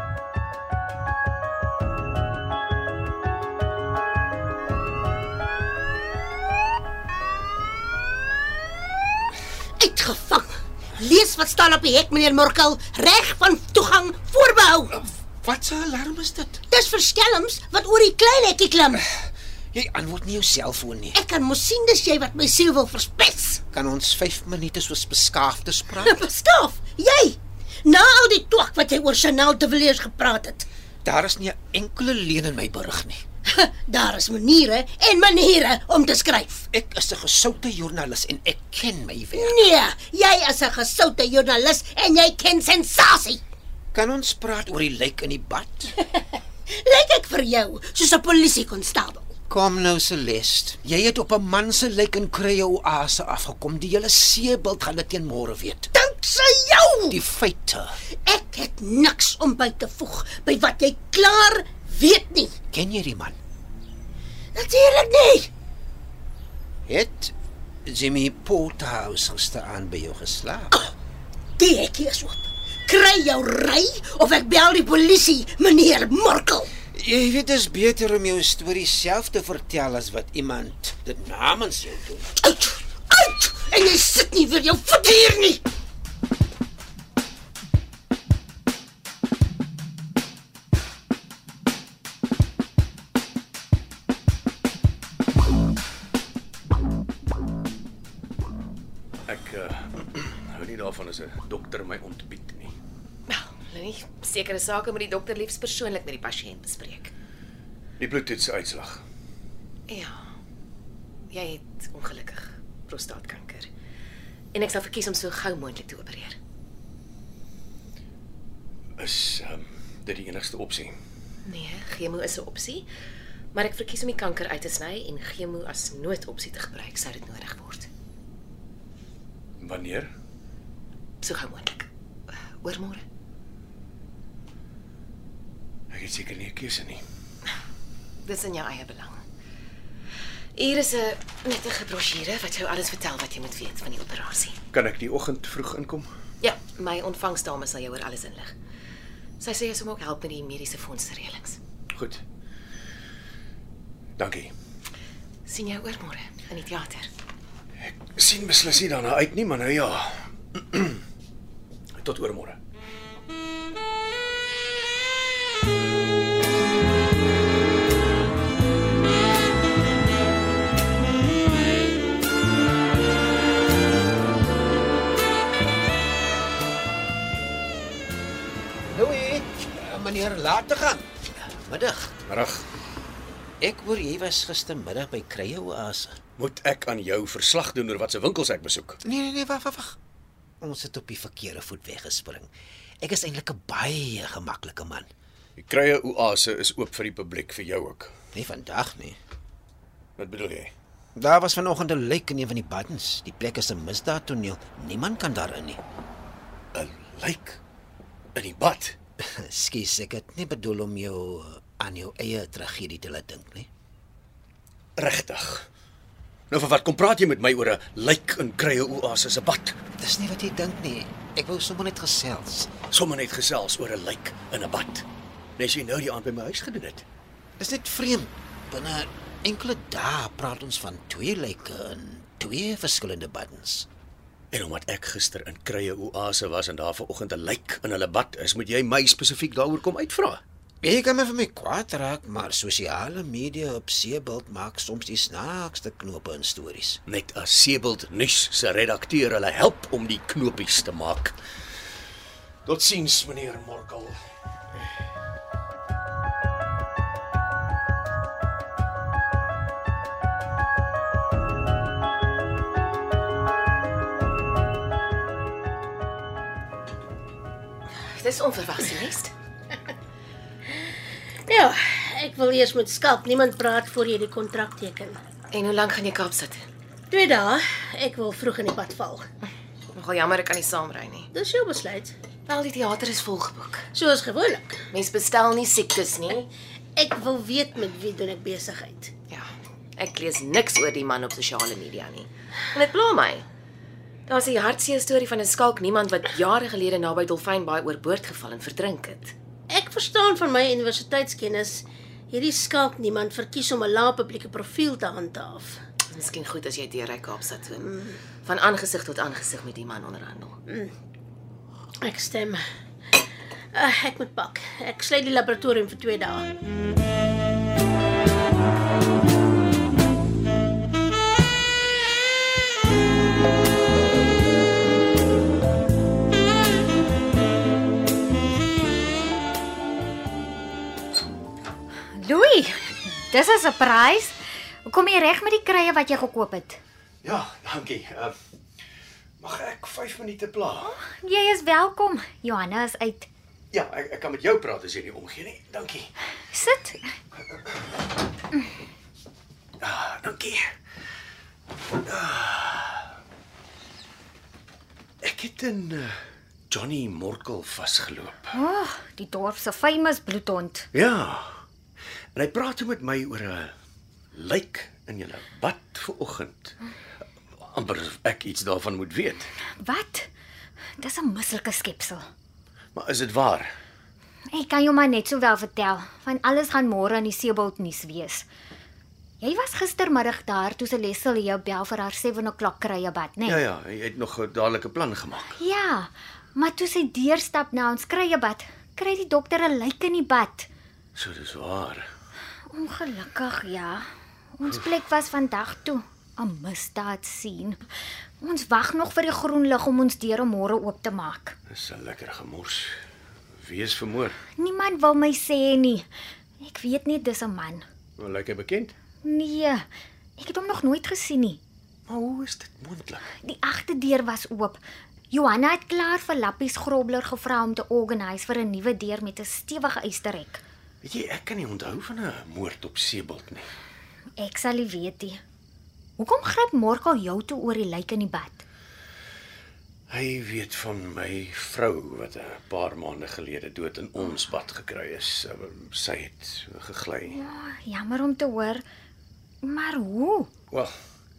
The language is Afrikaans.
Uitgevang. Lees wat staan op die hek, meneer Morkel, reg van toegang voorbehou. Wat 'n alarm is dit? Dis verskelms wat oor die klein hekkie klim. Jy antwoord nie jou selfoon nie. Ek kan mos sien dis jy wat my siel wil verspes. Kan ons 5 minute soos beskaafdes Ja. praat? Verstof, jy. Na al die twak wat jy oor Chanel de Villiers gepraat het. Daar is nie 'n enkele leuen in my berig nie. Daar is maniere en maniere om te skryf. Ek is 'n gesoute joernalis en ek ken my werk. Nee, jy is 'n gesoute joernalis en jy ken sensasie. Kan ons praat oor die lijk in die bad? Lyk ek vir jou soos 'n polisiekonstabel. Kom nou Celeste, jy het op 'n man se lijk in Krye Oase afgekom. Die hele seebult gaan dit teen môre weet. Dank sy jou. Die feite. Ek het niks om by te voeg by wat jy klaar weet nie. Ken jy die man? Natuurlik nie. Het Jimmy Porterhouse gisteraan by jou geslaap? Die hekkie is oop. Kry jou ry of ek bel die polisie, meneer Morkel. Jy weet dit is beter om jou storie self te vertel as wat iemand dit namens jou doen. Uit, uit. En jy sit nie weer jou voet hier nie. Ek uh, hou nie daarvan as 'n dokter my ontbied nie. Lenny, Nou sekere sake moet die dokter liefs persoonlik met die pasiënt bespreek. Die bloedtoets se uitslag. Ja. Jy het ongelukkig prostaatkanker. En ek sal verkies om so gou moontlik te opereer. Is um, dit die enigste opsie? Nee, chemo is 'n opsie, maar ek verkies om die kanker uit te sny en chemo as noodopsie te gebruik sou dit nodig word. Wanneer? So gou moontlik. Oormôre. Ek het seker nie 'n keuse nie. Dis in jou eie belang. Hier is 'n nettige brosjure wat jou alles vertel wat jy moet weet van die operasie. Kan ek die oggend vroeg inkom? Ja, my ontvangsdame sal jou oor alles inlig. Sy sê jy sal my ook help met die mediese fondsreëlings. Goed. Dankie. sien jou oor môre in die teater. Sien beslis nie daarna uit nie, maar nou ja. Tot oor môre. Louis, eh, meneer, laat te gaan. Middag. Middag. Ek hoor jy was gistermiddag by Krye Oase. Moet ek aan jou verslag doen oor wat se winkels ek besoek? Nee nee nee, wag wag wag. Ons het op die verkeerde voet weggespring. Ek is eintlik 'n baie gemaklike man. Die Krye Oase is oop vir die publiek vir jou ook. Nie vandag nie. Wat bedoel jy? Daar was vanoggend 'n lijk in een van die baddens. Die plek is 'n misdaadtoneel. Niemand kan daarin nie. 'n Lijk in die bad. Skus, ek het nie bedoel om jou eh, aan jou eie tragedie te laat dink nie. Regtig. Nou vir wat kom praat jy met my oor 'n lijk in Krye Oase se bad? Dis nie wat jy dink nie. Ek wou sommer net gesels. Sommige net gesels oor 'n lijk in 'n bad. Nes jy nou die aand by my huis gedoen het. Dis net vreemd. Binne enkele dae praat ons van twee lyke in twee verskillende baddens. En omdat ek gister in Krye Oase was en daar vanoggend 'n lijk in hulle bad is, moet jy my spesifiek daaroor kom uitvra. Ja, Jy kan my vir my kwaad raak, maar sosiale media op seebald maak soms die snaakste knope in stories. Net as Sebelt nuus se redakteur hulle help om die knopies te maak. Totsiens meneer Morkel. Dis onverwags, Celeste. Ja, ek wil eers met skalk niemand praat voor jy die kontrak teken. En hoe lank gaan jy Kaapstad? Twee dae, ek wil vroeg in die pad val. Nogal jammer ek kan nie saamry nie. Dis jou besluit, Wel, die teater is volgeboek. soos gewoonlik. Mense bestel nie siektes nie. Ek wil weet met wie doen ek besigheid. Ja. Ek lees niks oor die man op sosiale media nie. En dit pla my. Daar's 'n hartseer storie van 'n skalk niemand wat jare gelede naby Dolfynbaai oorboord geval en verdrink het. Ek verstaan van my universiteitskennis, hierdie skalk niemand verkies om 'n lae publieke profiel te handhaaf. Miskien goed as jy deurry Kaapstad toe. en Van aangesig tot aangesig met die man onderhandel. Ek stem. Uh, ek moet pak. Ek sluit die laboratorium vir 2 dae. Louis, Dis 'n surprise. Kom jy reg met die krye wat jy gekoop het? Ja, dankie. Uh, mag ek 5 minute pla? Jy is welkom. Johanna is uit. Ja, ek, ek kan met jou praat as jy nie omgee nie. Dankie. Sit. Ah, dankie. Ah. Ek het in uh, Johnny Morkel vasgeloop. O, oh, die dorp se famous bloedhond. Ja. En hy praat toe met my oor 'n lijk in julle bad vanoggend. amper asof ek iets daarvan moet weet. Wat? Dis 'n misselike skepsel. Maar is dit waar? Ek kan jou maar net sowel vertel, van alles gaan môre in die Seebald nuus wees. Jy was gistermiddag daar toe Celestel jou bel vir haar 7 o'clock krye bad, né? Ja ja, hy het nog 'n dadelike plan gemaak. Ja, maar toe sy deurstap na ons krye bad, kry die dokter 'n lijk in die bad. So dis waar. Ongelukkig ja. Ons plek was vandag toe 'n misdaad sien. Ons wag nog vir die groen lig om ons deure môre oop te maak. Dis 'n lekker gemors. Wees vermoor. Niemand wil my sê nie. Ek weet net dis 'n man. Wel lyk hy bekend? Nee, ek het hom nog nooit gesien nie. Maar hoe is dit moontlik? Die agterdeur was oop. Johanna het klaar vir Lappies Grobler gevra om te organise vir 'n nuwe deur met 'n stewige ysterrek. Weet jy, ek kan nie onthou van 'n moord op Sebald nie. Ek sal nie weet nie. Hoekom gryp Morkel jou toe oor die lijk in die bad? Hy weet van my vrou wat 'n paar maande gelede dood in ons bad gekry is. Ehm, Sy het gegly. Ja. Oh, jammer om te hoor. Maar hoe? Wel.